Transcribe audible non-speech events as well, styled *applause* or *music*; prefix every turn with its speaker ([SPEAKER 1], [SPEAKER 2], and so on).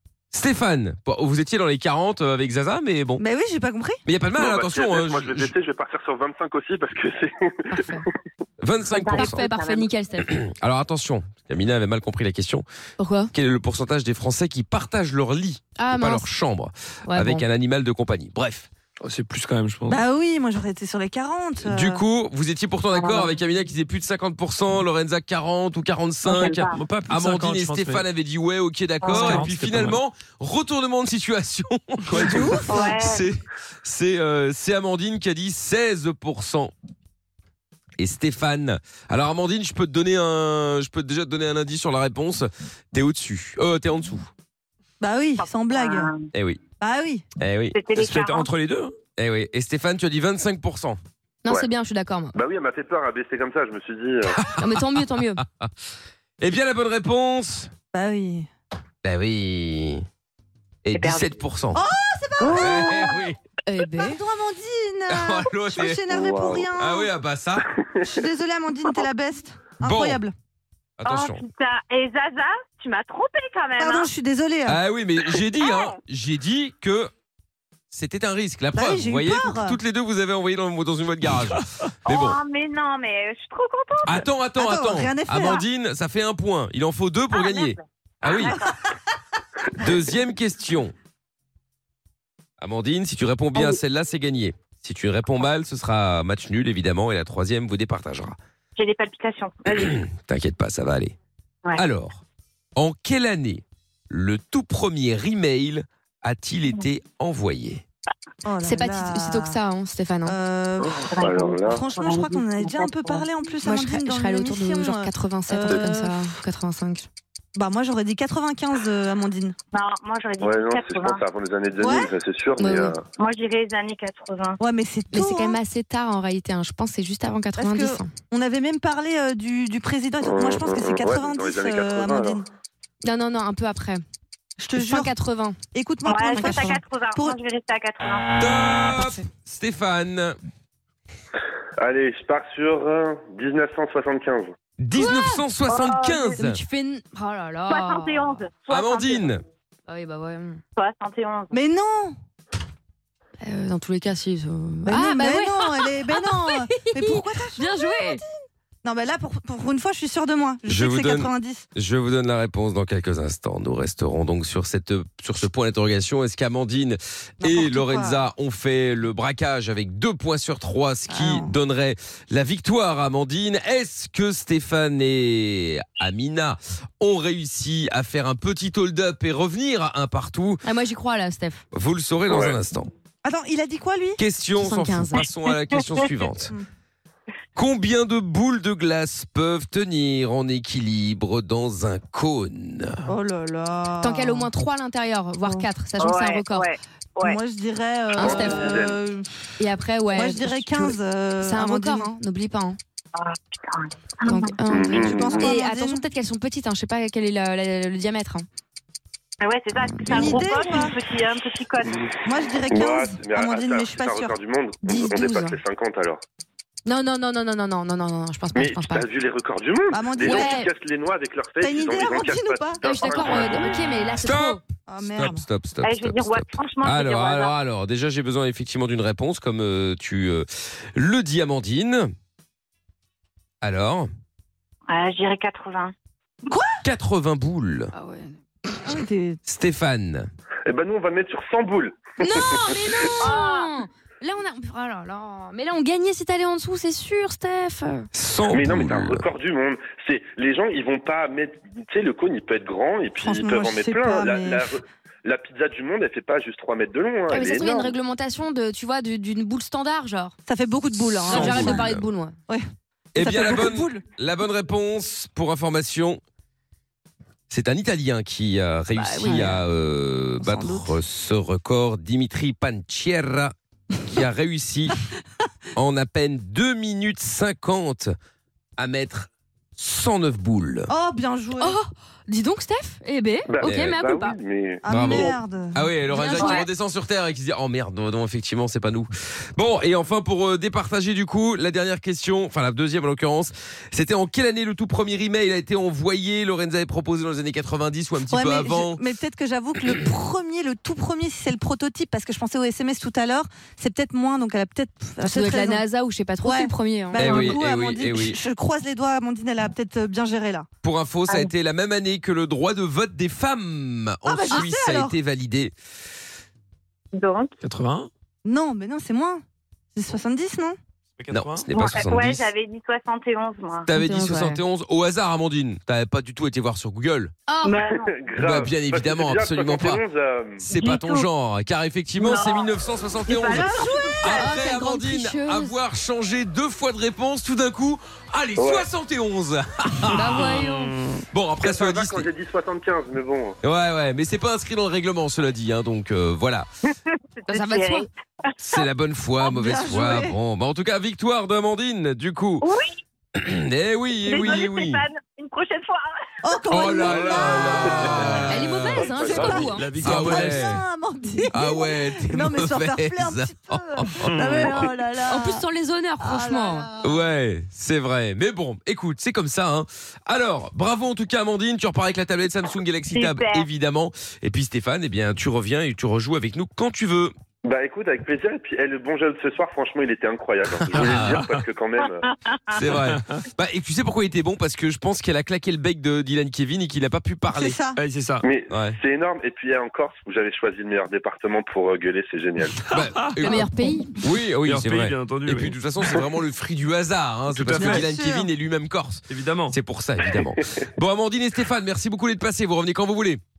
[SPEAKER 1] Stéphane, bon, vous étiez dans les 40 avec Zaza, mais bon. Mais
[SPEAKER 2] bah oui, j'ai pas compris.
[SPEAKER 1] il n'y a pas de mal,
[SPEAKER 3] Non, bah,
[SPEAKER 1] attention.
[SPEAKER 3] tiens,
[SPEAKER 1] hein,
[SPEAKER 3] moi, je vais
[SPEAKER 1] je-
[SPEAKER 3] tester, je vais partir sur 25 aussi parce que c'est. *laughs*
[SPEAKER 4] Parfait.
[SPEAKER 1] je- 25%.
[SPEAKER 4] Parfait, parfait, nickel, Steph.
[SPEAKER 1] Alors attention, Amina avait mal compris la question.
[SPEAKER 4] Pourquoi
[SPEAKER 1] Quel est le pourcentage des Français qui partagent leur lit,
[SPEAKER 4] Ah,
[SPEAKER 1] et pas
[SPEAKER 4] mince.
[SPEAKER 1] leur chambre,
[SPEAKER 4] Ouais,
[SPEAKER 1] avec
[SPEAKER 4] bon.
[SPEAKER 1] un animal de compagnie Bref.
[SPEAKER 5] Oh, c'est plus quand même, je pense.
[SPEAKER 2] Bah oui, moi j'aurais été sur les 40. euh.
[SPEAKER 1] Du coup, vous étiez pourtant d'accord
[SPEAKER 6] voilà.
[SPEAKER 1] avec Amina qui disait plus de 50%, Lorenza 40 ou 45.
[SPEAKER 6] Ah,
[SPEAKER 5] Bon, pas plus de
[SPEAKER 1] Amandine
[SPEAKER 5] 50,
[SPEAKER 1] et
[SPEAKER 5] je pense, mais-
[SPEAKER 1] Stéphane avaient dit ouais, ok, d'accord.
[SPEAKER 5] Ah,
[SPEAKER 1] et puis
[SPEAKER 5] c'était pas
[SPEAKER 1] finalement, retournement de situation.
[SPEAKER 6] Ouais.
[SPEAKER 1] C'est c'est euh, c'est Amandine qui a dit 16%. Et Stéphane. Alors Amandine, je peux te donner un, je peux déjà te donner un indice sur la réponse. T'es au dessus. Euh, t'es en dessous.
[SPEAKER 2] Bah oui,
[SPEAKER 1] Ah.
[SPEAKER 2] sans blague.
[SPEAKER 6] Euh,
[SPEAKER 1] Eh oui.
[SPEAKER 2] Bah oui.
[SPEAKER 1] Eh oui.
[SPEAKER 6] C'était les
[SPEAKER 5] Parce que t'es
[SPEAKER 6] 40.
[SPEAKER 5] entre les deux. hein.
[SPEAKER 1] Eh oui. Et Stéphane, tu as dit 25%.
[SPEAKER 4] Non,
[SPEAKER 3] Ouais.
[SPEAKER 4] c'est bien, je suis d'accord. moi.
[SPEAKER 3] Bah oui, elle m'a fait peur à baisser comme ça. Je me suis dit. euh,
[SPEAKER 4] Non, mais tant mieux, tant mieux.
[SPEAKER 1] Eh bien la bonne réponse.
[SPEAKER 2] Bah oui.
[SPEAKER 1] Bah oui. Et
[SPEAKER 6] J'ai perdu.
[SPEAKER 1] 17%.
[SPEAKER 2] Oh,
[SPEAKER 1] c'est pas vrai. oui. *laughs*
[SPEAKER 4] Eh ben.
[SPEAKER 2] Pardon, Amandine.
[SPEAKER 1] Oh, l'autre
[SPEAKER 2] Je me
[SPEAKER 1] est-
[SPEAKER 2] suis énervée pour
[SPEAKER 3] Waouh.
[SPEAKER 2] rien.
[SPEAKER 1] Ah oui, ah bah ça.
[SPEAKER 2] Je suis désolée, Amandine, t'es la best.
[SPEAKER 1] Bon.
[SPEAKER 2] Incroyable.
[SPEAKER 1] Attention.
[SPEAKER 6] Oh, putain. Et Zaza, tu m'as trompé quand même.
[SPEAKER 2] Pardon,
[SPEAKER 6] hein.
[SPEAKER 2] je suis désolée.
[SPEAKER 1] Ah oui, mais j'ai dit, hein, j'ai dit que c'était un risque. La
[SPEAKER 2] Bah
[SPEAKER 1] preuve,
[SPEAKER 2] oui, j'ai
[SPEAKER 1] vous
[SPEAKER 2] eu
[SPEAKER 1] voyez,
[SPEAKER 2] peur.
[SPEAKER 1] toutes les deux vous avez envoyé dans, dans une voie de
[SPEAKER 2] *laughs*
[SPEAKER 1] garage. Mais bon,
[SPEAKER 6] Oh, mais non, mais je suis trop contente.
[SPEAKER 1] attends, attends,
[SPEAKER 2] Attends,
[SPEAKER 1] attends.
[SPEAKER 2] rien n'est fait, hein.
[SPEAKER 1] Amandine, ça fait un point. Il en faut deux pour
[SPEAKER 6] Ah,
[SPEAKER 1] gagner.
[SPEAKER 6] merde.
[SPEAKER 1] Ah oui. Deuxième question. Amandine, si tu réponds
[SPEAKER 2] Ah
[SPEAKER 1] bien à celle-là, c'est gagné. Si tu réponds mal, ce sera match nul, évidemment, et la troisième vous départagera.
[SPEAKER 6] J'ai des palpitations. Vas-y.
[SPEAKER 1] T'inquiète pas, ça va aller.
[SPEAKER 6] Ouais.
[SPEAKER 1] Alors, en quelle année le tout premier email a-t-il été envoyé
[SPEAKER 2] Oh là
[SPEAKER 4] C'est pas
[SPEAKER 2] là.
[SPEAKER 4] si si tôt que ça, hein, Stéphane. hein.
[SPEAKER 2] Euh,
[SPEAKER 3] alors là.
[SPEAKER 2] Franchement, je crois qu'on en avait déjà un peu parlé en plus.
[SPEAKER 4] Moi, je serais,
[SPEAKER 2] Amandine,
[SPEAKER 4] je
[SPEAKER 2] dans
[SPEAKER 4] serais allée autour de
[SPEAKER 2] l'émission,
[SPEAKER 4] genre
[SPEAKER 2] euh.
[SPEAKER 4] 87, un truc
[SPEAKER 2] euh,
[SPEAKER 4] comme ça, 85.
[SPEAKER 2] Bah, moi, j'aurais dit 95, euh, Amandine.
[SPEAKER 6] Non, moi j'aurais dit
[SPEAKER 3] Ouais, non, c'est- je
[SPEAKER 6] 80.
[SPEAKER 3] pense que avant les années 2000,
[SPEAKER 2] Ouais.
[SPEAKER 3] ça, c'est sûr,
[SPEAKER 4] Ouais,
[SPEAKER 3] mais
[SPEAKER 4] ouais.
[SPEAKER 3] euh,
[SPEAKER 6] Moi j'irais les années 80.
[SPEAKER 2] Ouais, mais c'est
[SPEAKER 4] Mais
[SPEAKER 2] tôt,
[SPEAKER 4] c'est quand
[SPEAKER 2] hein.
[SPEAKER 4] même assez tard en réalité. hein. Je pense que c'est juste avant 90. hein.
[SPEAKER 2] On avait même parlé euh, du, du président. et tout. Moi, je pense que c'est
[SPEAKER 3] Ouais,
[SPEAKER 2] 90,
[SPEAKER 3] dans les années
[SPEAKER 2] euh,
[SPEAKER 3] 80,
[SPEAKER 2] Amandine.
[SPEAKER 4] Non, non, non, un peu après.
[SPEAKER 2] Je te
[SPEAKER 4] Fin
[SPEAKER 2] jure.
[SPEAKER 4] 80.
[SPEAKER 2] Écoute-moi pour
[SPEAKER 6] Ouais,
[SPEAKER 2] une
[SPEAKER 6] je
[SPEAKER 2] fois.
[SPEAKER 6] reste à 80.
[SPEAKER 2] Pour-
[SPEAKER 6] Moi je vais rester à 80.
[SPEAKER 2] Ah,
[SPEAKER 1] Top Stéphane
[SPEAKER 3] Allez, je pars sur euh, 1975.
[SPEAKER 1] 1975
[SPEAKER 4] Mais tu fais. une- Oh là là.
[SPEAKER 6] 71. 71.
[SPEAKER 1] Ah. Amandine
[SPEAKER 4] Ah oui, bah ouais.
[SPEAKER 6] 71.
[SPEAKER 2] Mais non
[SPEAKER 4] Euh, dans tous les cas, si. ça-
[SPEAKER 2] mais
[SPEAKER 4] ah,
[SPEAKER 2] non,
[SPEAKER 4] bah
[SPEAKER 2] mais
[SPEAKER 4] ouais. Ah
[SPEAKER 2] non, elle
[SPEAKER 4] *laughs*
[SPEAKER 2] est... ben non Mais pourquoi t'as
[SPEAKER 4] Bien joué.
[SPEAKER 2] Non, mais là, pour, pour une fois, je suis sûre de moi. Je,
[SPEAKER 1] Je
[SPEAKER 2] sais
[SPEAKER 1] vous
[SPEAKER 2] que c'est
[SPEAKER 1] donne-
[SPEAKER 2] 90.
[SPEAKER 1] Je vous donne la réponse dans quelques instants. Nous resterons donc sur, cette, sur ce point d'interrogation. Est-ce qu'Amandine et
[SPEAKER 2] N'importe
[SPEAKER 1] Lorenza ont fait le braquage avec deux points sur trois, ce qui
[SPEAKER 2] Ah non.
[SPEAKER 1] donnerait la victoire à Amandine Est-ce que Stéphane et Amina ont réussi à faire un petit hold-up et revenir à un partout
[SPEAKER 4] Ah, moi j'y crois là, Steph.
[SPEAKER 1] Vous le saurez dans
[SPEAKER 3] Ouais.
[SPEAKER 1] un instant.
[SPEAKER 2] Attends, il a dit quoi, lui
[SPEAKER 1] Question, s'en fout.
[SPEAKER 4] 75.
[SPEAKER 1] passons à la Euh, question suivante.
[SPEAKER 2] Mm.
[SPEAKER 1] Combien de boules de glace peuvent tenir en équilibre dans un cône
[SPEAKER 2] Oh là là
[SPEAKER 4] Ah. Tant qu'elle a au moins 3 à l'intérieur, voire
[SPEAKER 2] Oh.
[SPEAKER 4] 4, sachant que c'est un
[SPEAKER 6] Ouais,
[SPEAKER 4] record.
[SPEAKER 6] ouais. ouais.
[SPEAKER 2] Moi, je dirais... euh,
[SPEAKER 4] Un step.
[SPEAKER 2] euh,
[SPEAKER 4] Et après, ouais.
[SPEAKER 2] moi, je dirais 15. euh,
[SPEAKER 4] C'est un
[SPEAKER 2] Amandine.
[SPEAKER 4] record, hein, n'oublie pas. hein.
[SPEAKER 6] Ah, putain.
[SPEAKER 4] Donc, un-
[SPEAKER 3] Mhm.
[SPEAKER 2] Tu penses pas,
[SPEAKER 4] Et
[SPEAKER 2] Amandine
[SPEAKER 4] attention, peut-être qu'elles sont petites, hein, je sais pas quel est la- la- le diamètre. hein.
[SPEAKER 6] Ah ouais, c'est ça. Est-ce que c'est un
[SPEAKER 2] Une
[SPEAKER 6] gros
[SPEAKER 2] idée,
[SPEAKER 6] code ou
[SPEAKER 2] quoi.
[SPEAKER 6] un petit, un petit code
[SPEAKER 2] Moi, je dirais
[SPEAKER 3] Ouais,
[SPEAKER 2] 15,
[SPEAKER 3] à- à
[SPEAKER 2] Amandine,
[SPEAKER 3] ça,
[SPEAKER 2] mais je suis
[SPEAKER 3] c'est
[SPEAKER 2] pas
[SPEAKER 3] un
[SPEAKER 2] sûre.
[SPEAKER 3] record du monde. On-
[SPEAKER 4] 10,
[SPEAKER 3] on
[SPEAKER 4] 12.
[SPEAKER 3] dépasse les 50 alors.
[SPEAKER 4] Non, non, non, non, non, non, non, non, non, non, je pense pas,
[SPEAKER 3] Mais
[SPEAKER 4] Ah, je pense pas.
[SPEAKER 3] t'as vu les records du monde
[SPEAKER 2] Amandine,
[SPEAKER 3] Les gens
[SPEAKER 4] Ouais.
[SPEAKER 3] qui cassent les noix avec leurs fesses,
[SPEAKER 2] T'as une
[SPEAKER 3] ils en-
[SPEAKER 2] idée,
[SPEAKER 3] ils en
[SPEAKER 2] Amandine,
[SPEAKER 3] cassent
[SPEAKER 2] ou pas
[SPEAKER 4] Ouais, je suis d'accord,
[SPEAKER 3] Incroyable.
[SPEAKER 4] euh, ok, mais là c'est trop.
[SPEAKER 1] Stop
[SPEAKER 2] Ah,
[SPEAKER 1] Stop,
[SPEAKER 2] merde.
[SPEAKER 1] stop, stop.
[SPEAKER 6] Allez, Je vais
[SPEAKER 1] stop,
[SPEAKER 6] dire ouais,
[SPEAKER 1] stop.
[SPEAKER 6] franchement, je vais dire
[SPEAKER 1] Alors,
[SPEAKER 6] ouais.
[SPEAKER 1] alors, alors, déjà j'ai besoin effectivement d'une réponse, comme euh, tu euh, le dis, Amandine. Alors,
[SPEAKER 6] Ouais, je dirais 80.
[SPEAKER 1] 80 boules.
[SPEAKER 4] Ah ouais.
[SPEAKER 2] Ah oui, t'es-
[SPEAKER 1] Stéphane,
[SPEAKER 3] Eh ben nous, on va mettre sur 100 boules. *laughs*
[SPEAKER 4] Non, mais non Là on a. Oh là là. Mais là on gagnait si t'allais en dessous, c'est sûr, Steph.
[SPEAKER 1] 100
[SPEAKER 3] mais non, mais
[SPEAKER 1] Oh, boules.
[SPEAKER 3] c'est un record du monde. C'est les gens, ils vont pas mettre. Tu sais, le cône, il peut être grand et puis ils
[SPEAKER 2] Franchement,
[SPEAKER 3] peuvent
[SPEAKER 2] moi,
[SPEAKER 3] en
[SPEAKER 2] je
[SPEAKER 3] mettre
[SPEAKER 2] sais
[SPEAKER 3] plein.
[SPEAKER 2] pas,
[SPEAKER 3] la,
[SPEAKER 2] mais-
[SPEAKER 3] la- la pizza du monde, elle fait pas juste 3 mètres de long. hein,
[SPEAKER 4] Ah, mais
[SPEAKER 3] elle
[SPEAKER 4] ça se
[SPEAKER 3] est
[SPEAKER 4] trouve, il y a une
[SPEAKER 3] énorme.
[SPEAKER 4] réglementation de, tu vois, du- d'une boule standard, genre.
[SPEAKER 2] Ça fait beaucoup de boules.
[SPEAKER 4] Non,
[SPEAKER 2] Hein.
[SPEAKER 1] Sans
[SPEAKER 4] J'arrête de
[SPEAKER 1] boule.
[SPEAKER 4] parler de boule, moi.
[SPEAKER 1] Eh
[SPEAKER 2] Ça
[SPEAKER 1] bien,
[SPEAKER 2] fait
[SPEAKER 1] la
[SPEAKER 2] beaucoup de
[SPEAKER 1] bonne,
[SPEAKER 2] boules.
[SPEAKER 1] La bonne réponse, pour information, c'est un Italien qui a réussi
[SPEAKER 4] oui.
[SPEAKER 1] à euh,
[SPEAKER 2] Sans
[SPEAKER 1] battre ce record, Dimitri Panchera, qui a réussi en à peine 2 minutes 50 à mettre 109 boules.
[SPEAKER 2] Oh, bien joué.
[SPEAKER 4] Oh Dis donc, Steph Eh ben,
[SPEAKER 3] Bah,
[SPEAKER 4] ok,
[SPEAKER 1] eh,
[SPEAKER 4] mais à
[SPEAKER 3] bah
[SPEAKER 4] coup
[SPEAKER 3] oui,
[SPEAKER 4] pas.
[SPEAKER 3] mais
[SPEAKER 2] *laughs* ah,
[SPEAKER 1] bravo.
[SPEAKER 2] merde.
[SPEAKER 1] Ah oui, Lorenza
[SPEAKER 4] Bien
[SPEAKER 1] qui
[SPEAKER 4] joué.
[SPEAKER 1] redescend sur Terre et qui se dit Oh merde, non, non, effectivement, c'est pas nous. Bon, et enfin, pour euh, départager du coup, la dernière question, enfin la deuxième en l'occurrence, c'était en quelle année le tout premier email a été envoyé Lorenza est proposé dans les années 90 ou un petit
[SPEAKER 2] Ouais,
[SPEAKER 1] peu
[SPEAKER 2] mais,
[SPEAKER 1] avant
[SPEAKER 2] je- mais peut-être que j'avoue que le premier, le tout premier, si c'est le prototype, parce que je pensais au SMS tout à l'heure, c'est peut-être moins, donc elle a peut-être. elle a
[SPEAKER 4] Ah, Ça doit être
[SPEAKER 2] peut-être
[SPEAKER 4] la
[SPEAKER 2] raison.
[SPEAKER 4] NASA ou je sais pas trop
[SPEAKER 2] Ouais.
[SPEAKER 4] qui le premier. hein.
[SPEAKER 2] Bah,
[SPEAKER 1] Eh
[SPEAKER 2] du
[SPEAKER 1] oui,
[SPEAKER 2] coup,
[SPEAKER 1] eh oui,
[SPEAKER 2] Amandine,
[SPEAKER 1] eh oui.
[SPEAKER 2] Je, je croise les doigts, Amandine, elle a peut-être euh, bien géré là.
[SPEAKER 1] Pour info, ça a
[SPEAKER 6] Ah.
[SPEAKER 1] été la même année que le droit de vote des femmes en
[SPEAKER 2] Ah bah, je
[SPEAKER 1] Suisse
[SPEAKER 2] sais,
[SPEAKER 1] a
[SPEAKER 2] alors.
[SPEAKER 1] été validé.
[SPEAKER 6] Donc,
[SPEAKER 5] 81
[SPEAKER 2] Non, mais non, c'est moins. C'est 70, non
[SPEAKER 1] Non,
[SPEAKER 5] 80
[SPEAKER 1] ce n'est pas
[SPEAKER 6] ouais,
[SPEAKER 1] 70.
[SPEAKER 6] j'avais dit 71, moi.
[SPEAKER 1] T'avais dit
[SPEAKER 4] 71, ouais.
[SPEAKER 1] 71 au hasard, Amandine. T'avais pas du tout été voir sur Google.
[SPEAKER 4] Ah,
[SPEAKER 6] Bah, non.
[SPEAKER 3] grave.
[SPEAKER 1] Bah, bien évidemment,
[SPEAKER 3] Parce que
[SPEAKER 1] absolument pas.
[SPEAKER 3] 71, euh,
[SPEAKER 1] C'est
[SPEAKER 6] Du
[SPEAKER 1] pas ton
[SPEAKER 6] tout.
[SPEAKER 1] genre, car effectivement,
[SPEAKER 6] Non.
[SPEAKER 1] c'est 1971.
[SPEAKER 6] C'est pas
[SPEAKER 1] Après
[SPEAKER 4] Ah, quelle grande
[SPEAKER 1] Amandine
[SPEAKER 4] tricheuse.
[SPEAKER 1] avoir changé deux fois de réponse, tout d'un coup, allez,
[SPEAKER 3] Ouais.
[SPEAKER 1] 71
[SPEAKER 4] bah voyons.
[SPEAKER 1] Bon, après,
[SPEAKER 3] ça
[SPEAKER 1] cela
[SPEAKER 3] va
[SPEAKER 1] dit,
[SPEAKER 3] quand
[SPEAKER 1] c'était-
[SPEAKER 3] j'ai dit 75, mais bon.
[SPEAKER 1] Ouais, ouais, mais c'est pas inscrit dans le règlement, cela dit, hein, donc euh, voilà.
[SPEAKER 6] C'était
[SPEAKER 4] Bah, Ça va de
[SPEAKER 6] tiré.
[SPEAKER 4] soi.
[SPEAKER 1] C'est la bonne foi,
[SPEAKER 2] Oh,
[SPEAKER 1] mauvaise
[SPEAKER 2] bien
[SPEAKER 1] foi.
[SPEAKER 2] joué.
[SPEAKER 1] Bon, bah en tout cas, victoire d'Amandine, du coup. *clears throat* Eh oui, eh oui,
[SPEAKER 6] Désolée,
[SPEAKER 1] eh oui.
[SPEAKER 6] Stéphane, une prochaine fois.
[SPEAKER 2] Oh, comment
[SPEAKER 1] Oh
[SPEAKER 2] elle
[SPEAKER 1] là
[SPEAKER 2] est
[SPEAKER 1] là
[SPEAKER 2] là.
[SPEAKER 1] là.
[SPEAKER 4] Elle est mauvaise, hein, jusqu'au
[SPEAKER 3] Ah,
[SPEAKER 4] bout. hein.
[SPEAKER 5] La
[SPEAKER 1] Ah
[SPEAKER 5] victoire
[SPEAKER 1] ouais.
[SPEAKER 5] modeste.
[SPEAKER 2] Ah, Amandine
[SPEAKER 1] Ah ouais, t'es
[SPEAKER 2] Non, mais sans faire
[SPEAKER 1] mauvaise.
[SPEAKER 2] plaire un petit
[SPEAKER 1] *laughs*
[SPEAKER 2] peu. Ah ouais, oh là là.
[SPEAKER 4] Mmh. En plus, sans les honneurs,
[SPEAKER 2] Ah là
[SPEAKER 4] franchement.
[SPEAKER 2] là.
[SPEAKER 1] Ouais, c'est vrai. Mais bon, écoute, c'est comme ça. Hein. Alors, bravo en tout cas Amandine, tu repars avec la tablette Samsung Galaxy Tab,
[SPEAKER 6] Super.
[SPEAKER 1] évidemment. Et puis Stéphane, eh bien, tu reviens et tu rejoues avec nous quand tu veux.
[SPEAKER 3] Bah écoute, avec plaisir. Et puis, eh, le bon jeu de ce soir, franchement, il était incroyable. hein. Je voulais le dire parce que quand même.
[SPEAKER 4] *laughs*
[SPEAKER 3] euh,
[SPEAKER 1] C'est vrai. bah, et tu sais pourquoi il était bon Parce que je pense qu'elle a claqué le bec de Dylan Kevin et qu'il n'a pas pu
[SPEAKER 2] C'est
[SPEAKER 1] parler.
[SPEAKER 2] ça.
[SPEAKER 5] Ouais, c'est ça.
[SPEAKER 3] Mais
[SPEAKER 1] Ouais.
[SPEAKER 3] c'est énorme. Et puis, eh, en Corse, où j'avais choisi le meilleur département pour euh, gueuler, c'est génial.
[SPEAKER 1] Bah,
[SPEAKER 4] Le meilleur pays.
[SPEAKER 1] Oui, oui,
[SPEAKER 5] Meilleur
[SPEAKER 1] c'est
[SPEAKER 5] pays,
[SPEAKER 1] vrai.
[SPEAKER 5] bien entendu.
[SPEAKER 1] Et
[SPEAKER 5] oui.
[SPEAKER 1] puis de toute façon, c'est vraiment le fruit du hasard. Hein. C'est
[SPEAKER 5] Tout
[SPEAKER 1] parce
[SPEAKER 5] à
[SPEAKER 1] que
[SPEAKER 5] fait.
[SPEAKER 1] Dylan
[SPEAKER 2] Bien sûr.
[SPEAKER 1] Kevin est lui-même corse.
[SPEAKER 5] évidemment.
[SPEAKER 1] C'est pour ça,
[SPEAKER 5] *laughs*
[SPEAKER 1] évidemment. bon, Amandine et Stéphane, merci beaucoup les de passer. Vous revenez quand vous voulez.